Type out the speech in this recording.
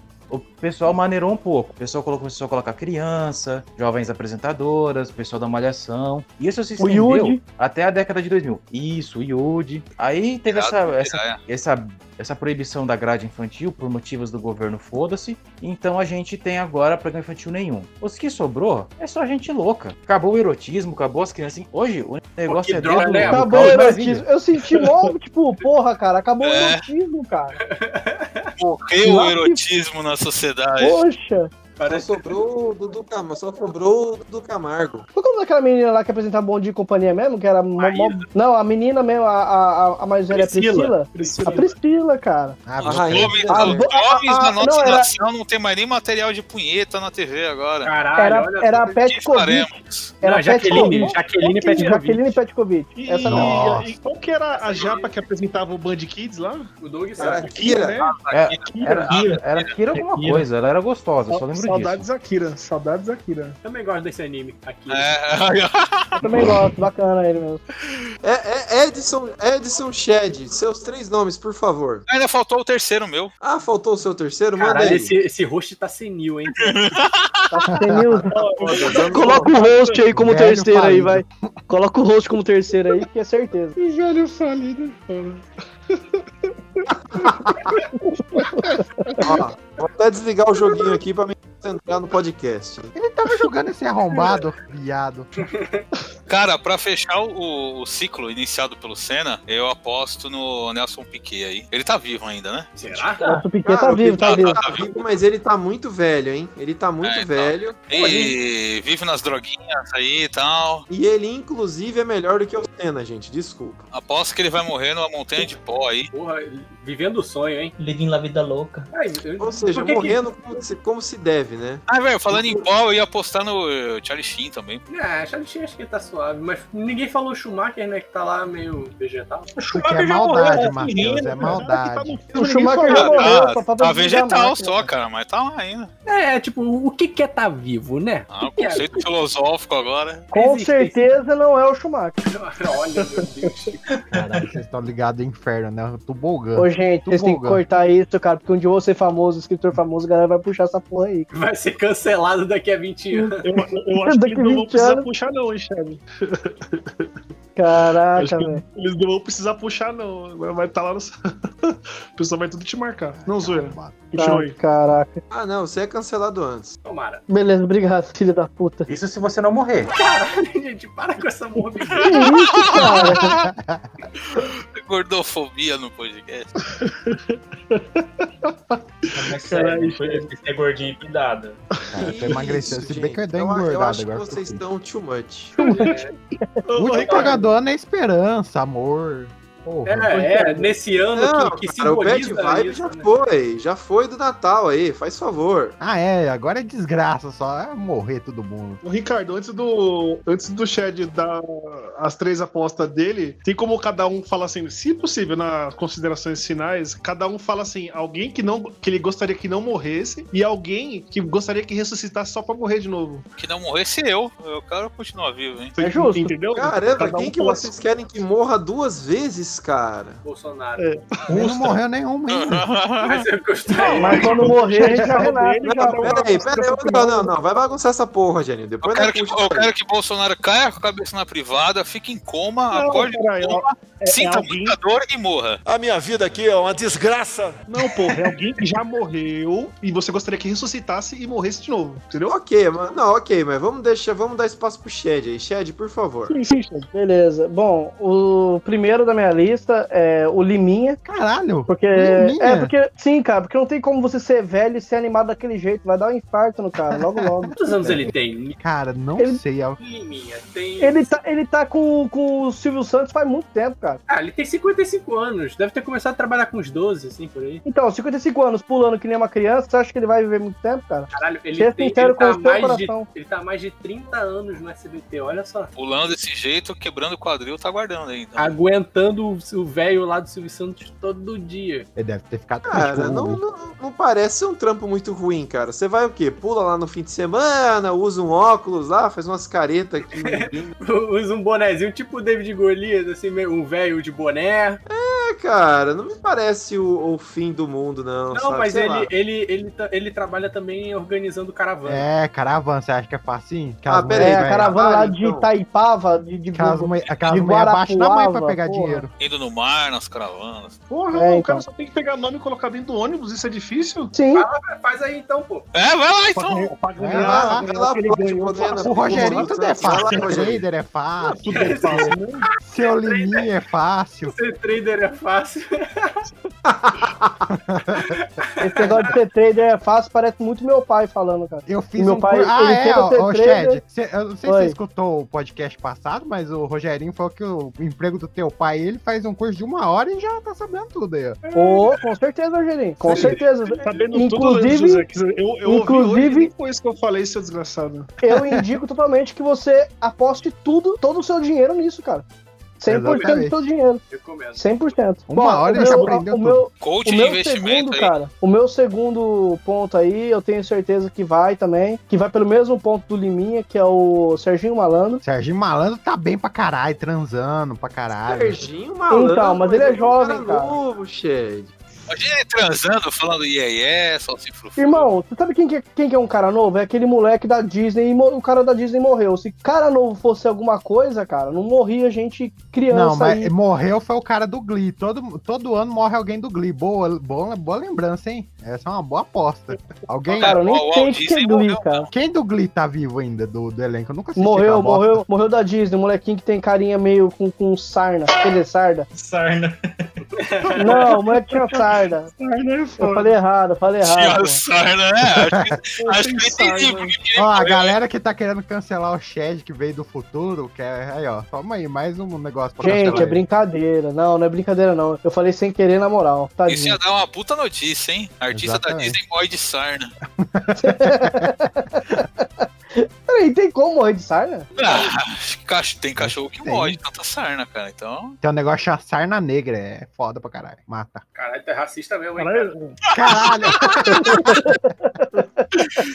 O pessoal maneirou um pouco. O pessoal colocou- começou a colocar criança, jovens apresentadoras, pessoal da malhação. E isso se O estendeu Yuji. até a década de 2000. Isso, o Yudi. Aí teve essa, é. essa, essa, essa proibição da grade infantil por motivos do governo foda-se. Então a gente tem agora programa infantil nenhum. Os que sobrou é só gente louca. Acabou o erotismo, acabou as crianças. assim. Hoje o negócio que é droga, dedo né? no Acabou o caos, erotismo. maravilha. Tá Eu senti logo, tipo, porra, cara, acabou o É. erotismo, cara. Morreu o erotismo na sociedade. Poxa. Só sobrou o Dudu Camargo. Só sobrou o Dudu Camargo. Qual que é o nome daquela menina lá que apresentava Bom Dia e Companhia mesmo? Que era. mó- mó- Não, a menina mesmo, a, a, a- a mais velha Priscila. Priscila. Priscila. A Priscila, cara. Os Ah, jovens, ah, os jovens ah, ah, da nossa não, era- nação não tem mais nem material de punheta na TV agora. Era, era a Pet Covid. Era a Jaqueline, Jaqueline Petkovic. Petkovic. Jaqueline Petkovic. Essa mesmo. E, e qual que era a japa que apresentava o Band Kids lá? O Doug Era sabe. a Kira, né? É, Akira, Era, Akira. era Akira alguma Akira. coisa, ela era gostosa, eu só lembro saudades disso. Akira, saudades Akira. Também gosto desse anime aqui. É, Eu também gosto, bacana ele mesmo. É, é Edson, Edson Shed. Seus três nomes, por favor. Ainda faltou o terceiro meu. Ah, faltou o seu terceiro? Manda Caralho, aí. esse, esse host tá senil, hein? Coloca o host aí como Velho terceiro aí, falido. então. vai. Coloca o host como terceiro aí, que é certeza. Velho falido, foda. Ó, vou até desligar o joguinho aqui pra me concentrar no podcast. Ele tava jogando esse arrombado, viado. Cara, pra fechar o, o ciclo iniciado pelo Senna, eu aposto no Nelson Piquet aí. Ele tá vivo ainda, né? Será? Cara, o Piquet tá vivo, tá vivo. Tá vivo, mas ele tá muito velho, hein? Ele tá muito velho. E vive nas droguinhas aí e tal. E ele, inclusive, é melhor do que o Senna, gente. Desculpa. Aposto que ele vai morrer numa montanha de pó aí. Porra, vivendo o sonho, hein? Living la vida louca. Ou seja, Por que que- morrendo como se- como se deve, né? Ah, velho, falando em pó, eu ia apostar no eh, Charlie Sheen também. É, Charlie acho que tá suave, mas ninguém falou Schumacher, né? Que tá lá meio vegetal. Porque é maldade, Matheus, é maldade. O Schumacher já Ah, morreu, tá, só falta tá desligar a vegetal máquina. só, cara, mas tá lá ainda. É, tipo, o que que é tá vivo, né? Ah, é? um conceito filosófico agora. tá? Com certeza não é o Schumacher. Olha, meu Deus. Caralho, vocês estão ligados ao inferno, né? Eu tô bolgando. Ô, gente, vocês têm que cortar isso, cara, porque um dia eu vou ser famoso, escritor famoso, a galera vai puxar essa porra aí. Vai ser cancelado daqui a 20 anos. Ah, Eu, eu acho que Daqui eles não vão 20 precisar anos. puxar não, hein, Chave? Caraca, Acho que velho. eles não vão precisar puxar não. Agora vai estar lá no... O pessoal vai tudo te marcar. Não, zoeira. Tá, Continue. caraca. Ah, não, você é cancelado antes. Tomara. Beleza, obrigado, filho da puta. Isso se você não morrer. Gente, para com essa morbidez. Que isso, cara? Gordofobia no podcast. Mas sério, é? foi foi ser gordinho e cuidado. Você emagreceu, se bem que eu dei Eu, eu engordado acho que agora. vocês estão too much. O último jogador na esperança, é amor. É, é, nesse ano Não, que, que cara, o Bad simboliza Vibe isso, já né? foi, já foi do Natal aí, faz favor. Ah, é, agora é desgraça só, é morrer todo mundo. Ô, Ricardo, antes do, antes do Shed dar as três apostas dele, tem como cada um falar assim, se possível, nas considerações finais, cada um fala assim, alguém que não que ele gostaria que não morresse e alguém que gostaria que ressuscitasse só pra morrer de novo. Que não morresse eu. Eu quero continuar vivo, hein? É justo. Entendeu? Caramba, Cada um quem que fala vocês querem que morra duas vezes, cara? Bolsonaro. Ele não morreu nenhum Mas eu Não, gostei. mas quando morrer, a É, gente vai renascer. assim, Peraí, peraí, não, não, não, vai bagunçar essa porra, Janine. Eu Depois quero, não que, eu quero que Bolsonaro caia com a cabeça na privada, fique em coma, Não, "Ah, acorde em caralho, coma, é- é sinta alguém- muita dor e morra. A minha vida aqui é uma desgraça. Não, porra, é alguém que já morreu e você gostaria que ressuscitasse e morresse de novo, entendeu? Ok, mano. Não, ok, mas vamos deixar, vamos dar espaço pro Shed aí. Shed, por favor. Beleza. Bom, o primeiro da minha lista é o Liminha. Caralho! Porque. Liminha? É, porque. Sim, cara, porque não tem como você ser velho e ser animado daquele jeito. Vai dar um infarto no cara, logo logo. Quantos anos ele tem? Cara, não sei. é o- Minha, tem... Ele tá, ele tá com, com o Silvio Santos faz muito tempo, cara. Ah, ele tem 55 anos. Deve ter começado a trabalhar com uns 12, assim, por aí. Então, 55 anos pulando que nem uma criança, você acha que ele vai viver muito tempo, cara? Caralho, ele, Seja tem, sincero ele, com tá o seu mais de, coração. ele tá há mais de 30 anos no SBT, olha só. Pulando desse jeito, quebrando o quadril, tá guardando aí. Ah. Então. Aguentando o- o velho lá do Silvio Santos todo dia. Ele deve ter ficado tipo Cara, com- não, não, não parece ser um trampo muito ruim, cara. Você vai o quê? Pula lá no fim de semana, usa um óculos lá, faz umas caretas aqui. Usa um bonézinho tipo o David Golias, assim, meio- um velho de boné. É, cara, não me parece o, o fim do mundo, não. Não, sabe? mas Sei ele, lá. ele, ele, tá- ele trabalha também organizando caravana. É, caravana, você acha que é facinho? Ah, peraí, é, velho. a caravana lá de então. Itaipava, de, de, Aquelas de- mulher- de aquelas mulher abaixo da mãe pra Guarapuava, pegar porra. dinheiro. Indo no mar, nas caravanas. Porra, É, o cara então. só tem que pegar nome e colocar dentro do ônibus, isso é difícil? Sim. Faz aí então, pô. É, vai lá então. Vai Ah, lá, vai lá, pode poder, né? O Rogerinho tudo é Vai fácil. lá, Ser Rogerinho. trader é fácil. Tudo é fácil. Seu Liminha é fácil. Ser trader é fácil. Esse negócio de ser trader é fácil, parece muito meu pai falando, cara. Eu fiz meu um pai, cur- Ah, ele é, tenta ó, ser ó, trader. Chad, cê- eu não sei se Oi. você escutou o podcast passado, mas o Rogerinho falou que o emprego do teu pai, ele faz um curso de uma hora e já tá sabendo tudo aí. ó. Ô, com certeza, Rogerinho. Com certeza. Sabendo inclusive, tudo, José, que eu, eu ouvi hoje, inclusive, nem foi isso que eu falei, seu desgraçado. eu indico totalmente que você aposte tudo, todo o seu dinheiro nisso, cara. 100% do seu dinheiro. 100%. Uma hora o já meu- aprendeu o meu, Coach o de meu investimento segundo, aí. cara, o meu segundo ponto aí, eu tenho certeza que vai também, que vai pelo mesmo ponto do Liminha, que é o Serginho Malandro. Serginho Malandro tá bem pra caralho, transando pra caralho. Serginho Malandro, Então, mas ele é jovem, um cara. novo, Shed. Imagina ele transando, falando iê, iê, só se fru. Irmão, você sabe quem que, é- quem que é um cara novo? É aquele moleque da Disney e mo- o cara da Disney morreu. Se cara novo fosse alguma coisa, cara, não morria gente criança. Não, mas é aí. morreu foi o cara do Glee. Todo, todo ano morre alguém do Glee. Boa, boa, boa lembrança, hein? Essa é uma boa aposta. Alguém. Cara, eu nem Ó, o sei Walt quem que é Disney Glee, morreu, cara. Quem do Glee tá vivo ainda do, do elenco? Eu nunca assisti Morreu, aquela bosta. morreu, morreu da Disney, molequinho que tem carinha meio com, com sarna. Quer dizer, sarda? Sarna. Não, o moleque tinha sarda. é Eu falei errado, eu falei errado. pô. Sarna, né? Acho que, acho que eu né? né? entendi. porque que ele Ó, a foi, galera que tá querendo cancelar o Shed que veio do futuro, que é. Aí, ó, toma aí, mais um negócio pra Gente, cancelar é ele. brincadeira. Não, não é brincadeira, não. Eu falei sem querer, na moral. né? Isso ia Tadinho. dar uma puta notícia, hein? Artista da Disney morre de sarna. Peraí, tem como morrer de sarna? Ah, cach- tem cachorro que morre de tanta sarna, cara. Então. Tem um negócio chamado sarna negra, é foda pra caralho. Mata. Caralho, tu é racista mesmo, hein? Caralho!